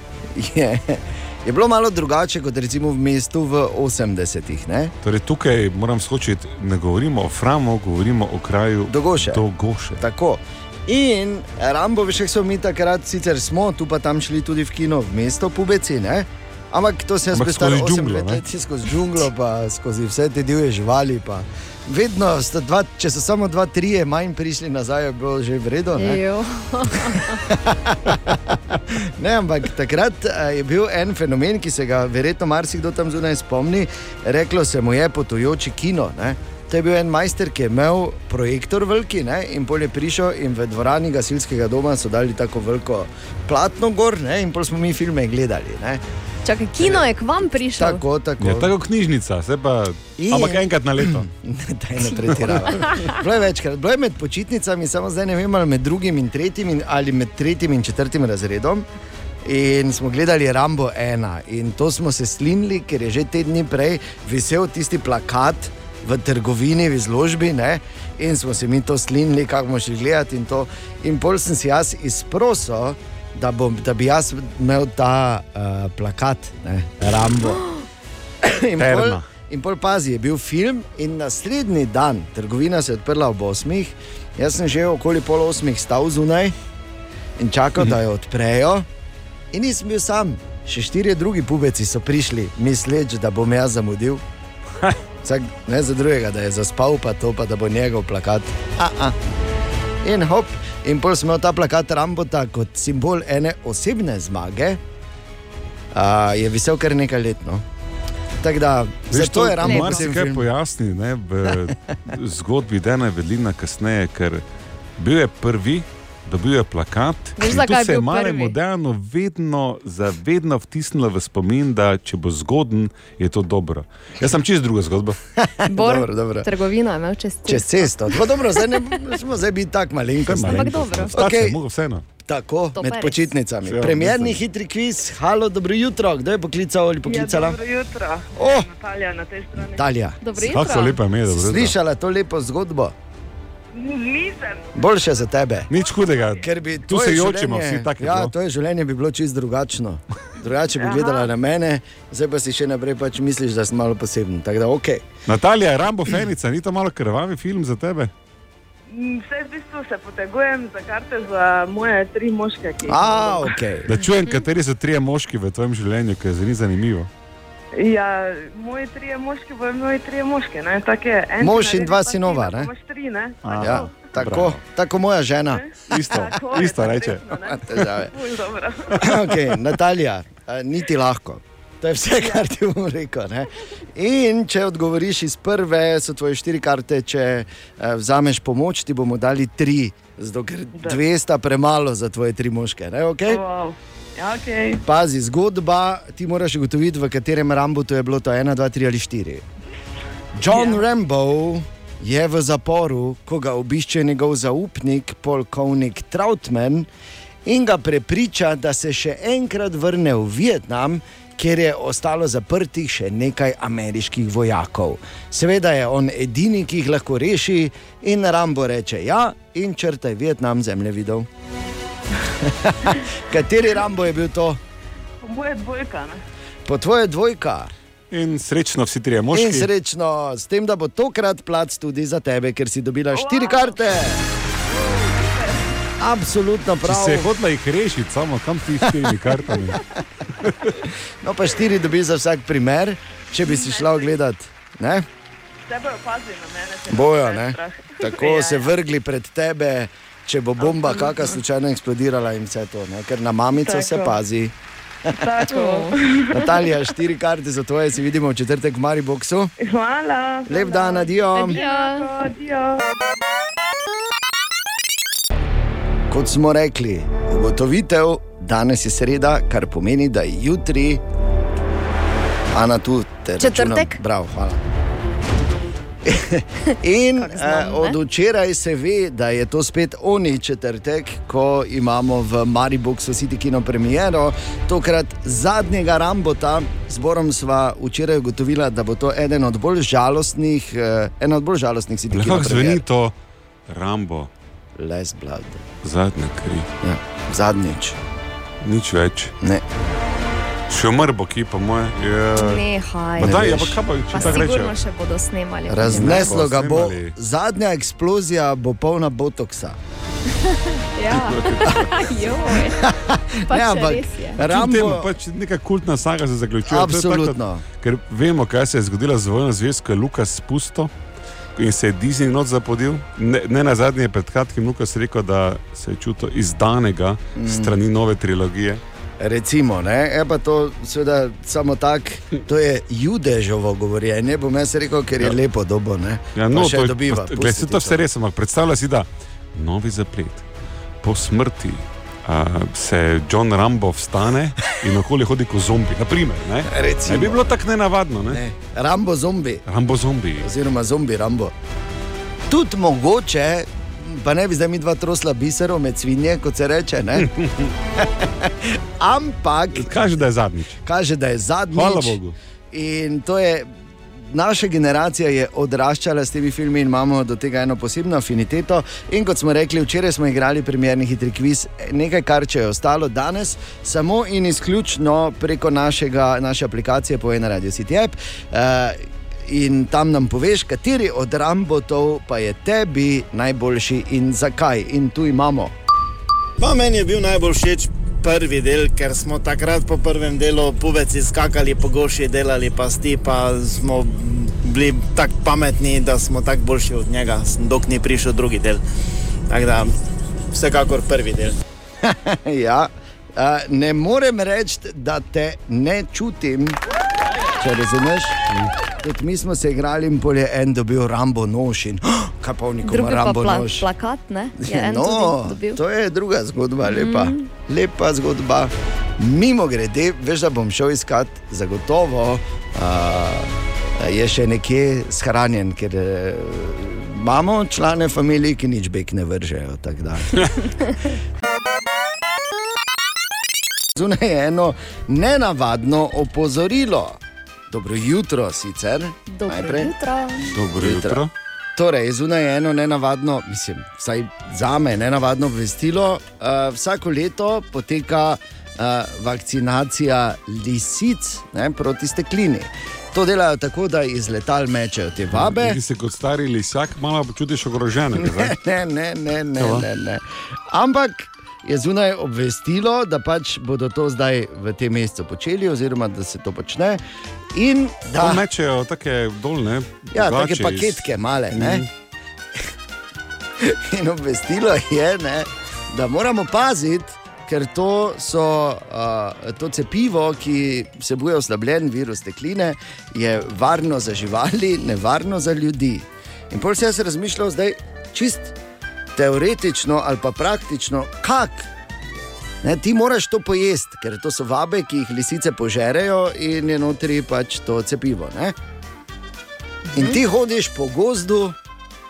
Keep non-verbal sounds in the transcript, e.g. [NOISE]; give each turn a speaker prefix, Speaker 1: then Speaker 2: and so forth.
Speaker 1: je, je bilo malo drugače kot recimo v mestu v 80-ih. ne.
Speaker 2: Torej, tukaj moram skočiti, ne govorimo o Framu, govorimo o kraju
Speaker 1: Dogoše.
Speaker 2: Dogoše.
Speaker 1: Tako. In Rambo, veš, kako smo mi takrat sicer smo, tu pa tam šli tudi v kino, v mesto Pubeci. Ne? Ampak to se jaz
Speaker 2: Ampak
Speaker 1: predstavljam
Speaker 2: skozi džunglo, ne?
Speaker 1: leti skozi džunglo, pa skozi vse te divje živali. Pa. Vedno, sta dva, če so samo dva, trije manj prišli nazaj, je bilo že vredno.
Speaker 3: Jo,
Speaker 1: Ne, ampak takrat eh, je bil en fenomen, ki se ga verjetno marsikdo tam zunaj spomni. Reklo se mu je potujoči kino. Ne. To je bil en majster, ki je imel projektor veliki ne, in pol je prišel in v dvorani gasilskega doma so dali tako veliko platno gor ne, in pol smo mi filme gledali. Ne.
Speaker 3: čakaj, kino je k vam prišlo.
Speaker 1: Tako, tako.
Speaker 2: Je Ja, tako knjižnica, se pa,
Speaker 1: In-
Speaker 2: ampak enkrat na leto.
Speaker 1: Da je ne pretiravam. Bilo je večkrat, bilo je med počitnicami, samo zdaj ne vem, ali med drugim in tretjim, in, ali med tretjim in četrtim razredom. In smo gledali Rambo 1, in to smo se slinili, ker je že te dni prej visel tisti plakat v trgovini, v izložbi, ne? in smo se mi to slinili, kako bomo šli gledati. In, to. in pol sem si jaz izprosil, da, bom, da bi jaz imel ta uh, plakat, ne? Rambo. [LAUGHS] In pol,
Speaker 2: Terma.
Speaker 1: in pol pazi, je bil film, in naslednji dan, trgovina se je odprla ob 8. Jaz sem že okoli pol 8 stal zunaj in čakal, da jo odprejo. In nisem bil sam, še štirje drugi pubeci so prišli, misleč, da bom jaz zamudil. Vsak, ne za drugega, da je zaspal, pa to, pa da bo njegov plakat. A, a. In hop, in pol smo imeli ta plakat Rambota kot simbol ene osebne zmage, a, je visel kar nekaj let. No. Tako da, zato je Rambo poseben
Speaker 2: marsikaj
Speaker 1: film.
Speaker 2: pojasni ne, v
Speaker 3: [LAUGHS]
Speaker 2: zgodbi Dana Vedlina kasneje, ker bil je prvi, dobil je plakat.
Speaker 3: Veš,
Speaker 2: in
Speaker 3: zakaj
Speaker 2: to
Speaker 3: je
Speaker 2: se je
Speaker 3: bil
Speaker 2: malemu
Speaker 3: prvi?
Speaker 2: Danu vedno, za vedno vtisnilo v spomin, da če bo zgoden, je to dobro. Jaz sem čist druga zgodba.
Speaker 3: [LAUGHS] Bor,
Speaker 1: Dobro, dobro.
Speaker 3: Trgovino je imel čez cesto.
Speaker 1: Čez cesto. Tako dobro, zdaj ne smo zdaj bili tako malenkost.
Speaker 3: Ampak dobro.
Speaker 2: Vstač okay.
Speaker 1: Okej.
Speaker 2: sem mogel vseeno.
Speaker 1: Tako,
Speaker 3: To
Speaker 1: med
Speaker 3: pa res.
Speaker 1: počitnicami.
Speaker 2: Ja,
Speaker 1: Premjerni
Speaker 2: mislim.
Speaker 1: hitri kviz, halo, dobro jutro. Kdo je poklical ali poklicala?
Speaker 4: jutro.
Speaker 1: O!
Speaker 4: Natalija na tej strani.
Speaker 1: Dalja.
Speaker 3: Ja, Dobro
Speaker 2: Tako so
Speaker 3: jutro.
Speaker 2: lepa imena.
Speaker 1: Si Slišala to lepo zgodbo,
Speaker 4: Nisem.
Speaker 1: boljše za tebe.
Speaker 2: Nič hudega.
Speaker 1: Ker bi
Speaker 2: tu
Speaker 1: tvoje
Speaker 2: se jočimo,
Speaker 1: življenje-
Speaker 2: vsi tako.
Speaker 1: Ja, to je življenje bi bilo čisto drugačno. Drugače bi gledala na mene, zdaj pa si še naprej pač misliš, da si malo poseben. Tako da, ok.
Speaker 2: Natalija, Rambo Fenica, ni to malo krvavi film za tebe?
Speaker 4: Mm, Vse v bistvu se potegujem za karte za moje tri moške, ki jih
Speaker 1: A, ok.
Speaker 2: Da čujem, kateri so trije moški v tvojem življenju, ker je zelo zanimivo.
Speaker 4: Ja, moji trije moški bojo imeli trije moške. Ne? tak je. En
Speaker 1: Mož
Speaker 4: si
Speaker 1: in
Speaker 4: naredi
Speaker 1: dva
Speaker 4: pa
Speaker 1: sinova,
Speaker 4: sina,
Speaker 1: ne?
Speaker 4: pa Imaš tri, ne?
Speaker 1: Ja, tako, tako moja žena.
Speaker 2: Isto,
Speaker 4: Tako je,
Speaker 2: isto
Speaker 4: tako
Speaker 2: reče.
Speaker 4: resno, ne. [LAUGHS]
Speaker 1: Težave.
Speaker 4: Ful dobro.
Speaker 1: okay, Natalija, eh, ni ti lahko. To je vse, kar ti bom rekel. Ne? In če odgovoriš iz prve, so tvoje štiri karte, če eh, vzameš pomoč, ti bomo dali tri, zato ker dve sta premalo za tvoje tri moške. Ne? Okay?
Speaker 4: Wow. Ja, okay.
Speaker 1: Pazi, zgodba, ti moraš ugotoviti, v katerem Rambo je bilo to 1, 2, 3 ali 4. John yeah. Rambo je v zaporu, ko ga obišče njegov zaupnik, polkovnik Trautmann, in ga prepriča, da se še enkrat vrne v Vietnam. Ker je ostalo zaprtih še nekaj ameriških vojakov. Seveda je on edini, ki jih lahko reši, in Rambo reče: Ja, in črtaj Vietnam zemljevidov. [LAUGHS] Kateri Rambo je bil to?
Speaker 4: Po moje dvojka. Ne?
Speaker 1: Po tvoje dvojka
Speaker 2: In srečno vsi trije
Speaker 1: Moški. in
Speaker 2: moški.
Speaker 1: srečno, s tem, da bo tokrat plac tudi za tebe, ker si dobila štiri wow.
Speaker 4: Wow.
Speaker 1: karte. Absolutno
Speaker 2: Če
Speaker 1: prav.
Speaker 2: se je hotela jih rešiti, samo kam ti s temi
Speaker 1: [LAUGHS]
Speaker 2: kartami.
Speaker 1: No, pa štiri dobiš za vsak primer, če bi si šla ogledat. Ne?
Speaker 4: Vse bojo pazili na mene. če
Speaker 1: Bojo,
Speaker 4: me
Speaker 1: ne?
Speaker 4: strah.
Speaker 1: Tako
Speaker 4: Ja,
Speaker 1: se
Speaker 4: ja.
Speaker 1: vrgli pred tebe, če bo bomba kakšna slučajno eksplodirala in vse to, ne? ker na mamico Tako. se
Speaker 4: Tako.
Speaker 1: pazi.
Speaker 4: Tako.
Speaker 1: Natalija, štiri karte za tvoje, se vidimo v četrtek v Mariboku.
Speaker 4: Hvala.
Speaker 1: Lep dan, adijo.
Speaker 3: Ja,
Speaker 4: Adijo.
Speaker 1: Ko Kot smo rekli, ugotovitev danes je sreda, kar pomeni, da je jutri, Ana tu te računam.
Speaker 3: Četrtek?
Speaker 1: Bravo, hvala. [LAUGHS] In
Speaker 3: Kar znam,
Speaker 1: eh, od
Speaker 3: Torej ne?
Speaker 1: včeraj se ve, da je to spet oni četrtek, ko imamo v Mariboku City Kino premiero, tokrat zadnjega Rambota. Zborom sva včeraj ugotovila, da bo to eden od bolj žalostnih, eh, ena od bolj žalostnih City Kino
Speaker 2: Lahko zveni
Speaker 1: premier.
Speaker 2: to Rambo,
Speaker 1: Les Blad,
Speaker 2: zadnja kri,
Speaker 1: ja. zadnjič.
Speaker 2: nič več.
Speaker 1: Ne.
Speaker 2: Še umr bo ki, po moje. Je...
Speaker 3: Nehaj.
Speaker 2: Pa
Speaker 1: Ne
Speaker 2: daj, ja,
Speaker 1: veš.
Speaker 2: pa kaj pa,
Speaker 3: Pa
Speaker 2: če tako
Speaker 3: sigurno
Speaker 2: rečejo?
Speaker 3: še bodo snemali.
Speaker 1: Razneslo ga bo,
Speaker 2: Posnemali.
Speaker 1: zadnja eksplozija bo polna botoksa.
Speaker 3: Ja,
Speaker 1: [LAUGHS]
Speaker 3: joj. Pa
Speaker 1: Ne,
Speaker 3: ne,
Speaker 1: ampak-
Speaker 3: ampak... res je.
Speaker 2: Kljub temu
Speaker 1: Rambo,
Speaker 2: pač neka kultna saga se zaključuje. To je tako,
Speaker 1: absolutno.
Speaker 2: Ker vemo, kaj se je zgodilo z vojno zvezdo, ko je Lukas spustil in se je Disney noč zapodil. Ne, ne na zadnje je pred kratkim Lukas rekel, da se je čutil izdanega mm. strani nove trilogije.
Speaker 1: Recimo, ne, je pa to seveda samo tako, to je judežovo govorjenje, bom jaz rekel, ker je ja. lepo dobo. Ne.
Speaker 2: Ja,
Speaker 1: Pa
Speaker 2: no,
Speaker 1: še
Speaker 2: to je-
Speaker 1: dobiva,
Speaker 2: pa- Glej,
Speaker 1: pusti
Speaker 2: se to
Speaker 1: ti
Speaker 2: vse
Speaker 1: to.
Speaker 2: res, ampak predstavlja si, da novi zaplet. Po smrti a, se John Rambo vstane in okoli hodi kot zombi. Naprimer, ne? ne
Speaker 1: Recimo.
Speaker 2: bi bilo tako nenavadno. Ne? Ne.
Speaker 1: Ne. Rambo zombi,
Speaker 2: Rambo zombi.
Speaker 1: oziroma zombi Rambo. Tudi mogoče, pa ne bi zdaj mi dva trosla biserov med svinje, kot se reče.
Speaker 2: [LAUGHS]
Speaker 1: ne. Ampak
Speaker 2: Kaže, da je zadnjič.
Speaker 1: kaže, da je zadnji.
Speaker 2: Hvala Bogu.
Speaker 1: In to je. Naša generacija je odraščala s temi filmi in imamo do tega eno posebno afiniteto. In kot smo rekli, včeraj smo igrali primerni hitri kviz, nekaj, kar če je ostalo danes, samo in izključno preko našega, naše aplikacije Poje na Radio City App. Uh, in tam nam poveš, kateri od rambotov pa je tebi najboljši in zakaj. In tu imamo.
Speaker 5: Pa meni je bil najbolj všeč prvi del, ker smo takrat po prvem delu pubeci skakali po goši, delali pasti, pa smo bili tako pametni, da smo tako boljši od njega, dok ni prišel drugi del. Tako da, vsekakor prvi del.
Speaker 1: [LAUGHS] Ja, uh, ne morem reči, da te ne čutim, če razumeš. Tudi mi smo se igrali in pol je en dobil Rambo nož in [GASPS] oh, kaj pa oni, ko ima
Speaker 3: Drugi pa
Speaker 1: Rambo
Speaker 3: pla,
Speaker 1: nož.
Speaker 3: plakat,
Speaker 1: [LAUGHS]
Speaker 3: ne? Je en
Speaker 1: No,
Speaker 3: tudi dobil.
Speaker 1: to je druga zgodba, lepa, mm. lepa zgodba. Mimo grede, veš, da bom šel iskat, zagotovo uh, je še nekje shranjen, ker eh, imamo člane družine, ki nič bek ne vržejo. tako
Speaker 3: [LAUGHS]
Speaker 1: da. Zunaj je eno nenavadno opozorilo. Dobro jutro, sicer.
Speaker 3: Dobro jutro.
Speaker 2: Dobro
Speaker 1: Jutro.
Speaker 2: jutro.
Speaker 1: Torej, zunaj je eno nenavadno, mislim, vsaj za me nenavadno obvestilo. Uh, vsako leto poteka uh, vakcinacija lisic ne, proti steklini. To delajo tako, da iz letal mečejo te vabe.
Speaker 2: Ti si kot stari lisjak, malo počutiš ogroženega. [LAUGHS] zdaj.
Speaker 1: Ne, [LAUGHS] ne, ne, ne, ne, ne. Ampak je zunaj obvestilo, da pač bodo to zdaj v tem mesecu počeli, oziroma da se to počne. In da
Speaker 2: Tam mečejo Ja. take dolne.
Speaker 1: Ja, take paketke male. Mm. [LAUGHS] In obvestilo je, ne, da moramo paziti, ker to, so, uh, to cepivo, ki vsebuje oslabljen virus tekline, je varno za živali, nevarno za ljudi. In pol se jaz razmišljal, zdaj čist teoretično ali pa praktično, kako. Ne, ti moraš to pojesti, ker to so vabe, ki jih lisice požerejo, in je notri pač to cepivo. Ne? In ti hodiš po gozdu,